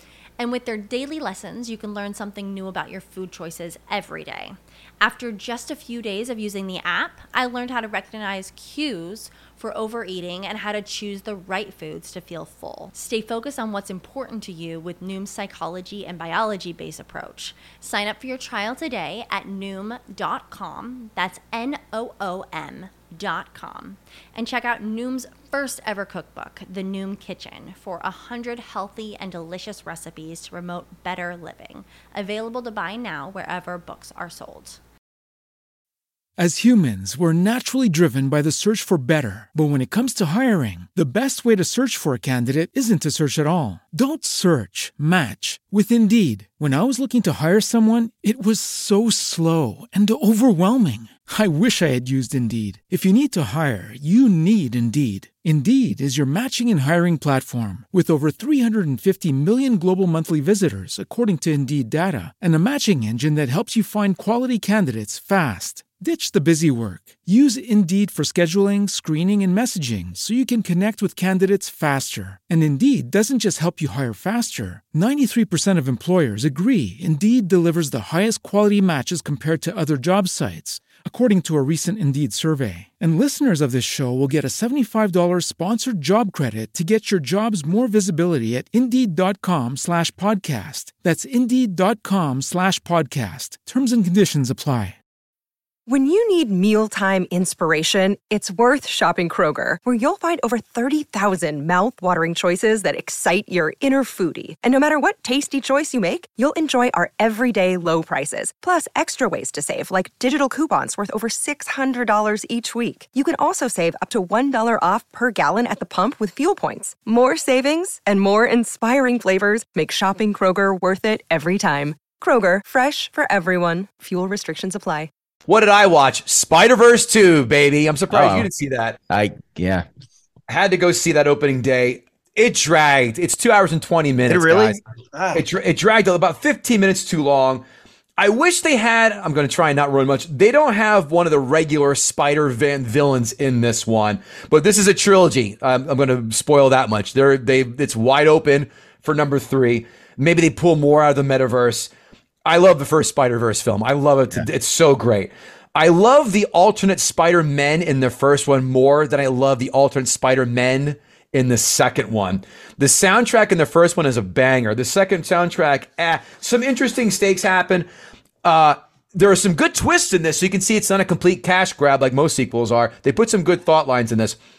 And with their daily lessons, you can learn something new about your food choices every day. After just a few days of using the app, I learned how to recognize cues for overeating and how to choose the right foods to feel full. Stay focused on what's important to you with Noom's psychology and biology based approach. Sign up for your trial today at Noom.com. That's N O O M noom.com and check out Noom's first ever cookbook, The Noom Kitchen, for 100 healthy and delicious recipes to promote better living. Available to buy now wherever books are sold. As humans, we're naturally driven by the search for better. But when it comes to hiring, the best way to search for a candidate isn't to search at all. Don't search, match with Indeed. When I was looking to hire someone, it was so slow and overwhelming. I wish I had used Indeed. If you need to hire, you need Indeed. Indeed is your matching and hiring platform with over 350 million global monthly visitors, according to Indeed data, and a matching engine that helps you find quality candidates fast. Ditch the busy work. Use Indeed for scheduling, screening, and messaging so you can connect with candidates faster. And Indeed doesn't just help you hire faster. 93% of employers agree Indeed delivers the highest quality matches compared to other job sites, according to a recent Indeed survey. And listeners of this show will get a $75 sponsored job credit to get your jobs more visibility at Indeed.com slash podcast. That's Indeed.com slash podcast. Terms and conditions apply. When you need mealtime inspiration, it's worth shopping Kroger, where you'll find over 30,000 mouth-watering choices that excite your inner foodie. And no matter what tasty choice you make, you'll enjoy our everyday low prices, plus extra ways to save, like digital coupons worth over $600 each week. You can also save up to $1 off per gallon at the pump with fuel points. More savings and more inspiring flavors make shopping Kroger worth it every time. Kroger, fresh for everyone. Fuel restrictions apply. What did I watch? Spider Verse 2, baby. I'm surprised Oh. you didn't see that. I yeah. Had to go see that opening day. It dragged. It's two hours and 20 minutes. really? guys. Ah. It, it dragged about 15 minutes too long. I wish they had. I'm going to try and not ruin much. They don't have one of the regular Spider-Man villains in this one, but this is a trilogy. Um, I'm going to spoil that much. They're they. It's wide open for number three. Maybe they pull more out of the metaverse. I love the first Spider Verse film. I love it. It's so great. I love the alternate Spider Men in the first one more than I love the alternate Spider Men in the second one. The soundtrack in the first one is a banger. The second soundtrack, eh, some interesting stakes happen. Uh, there are some good twists in this, so you can see it's not a complete cash grab like most sequels are. They put some good thought lines in this.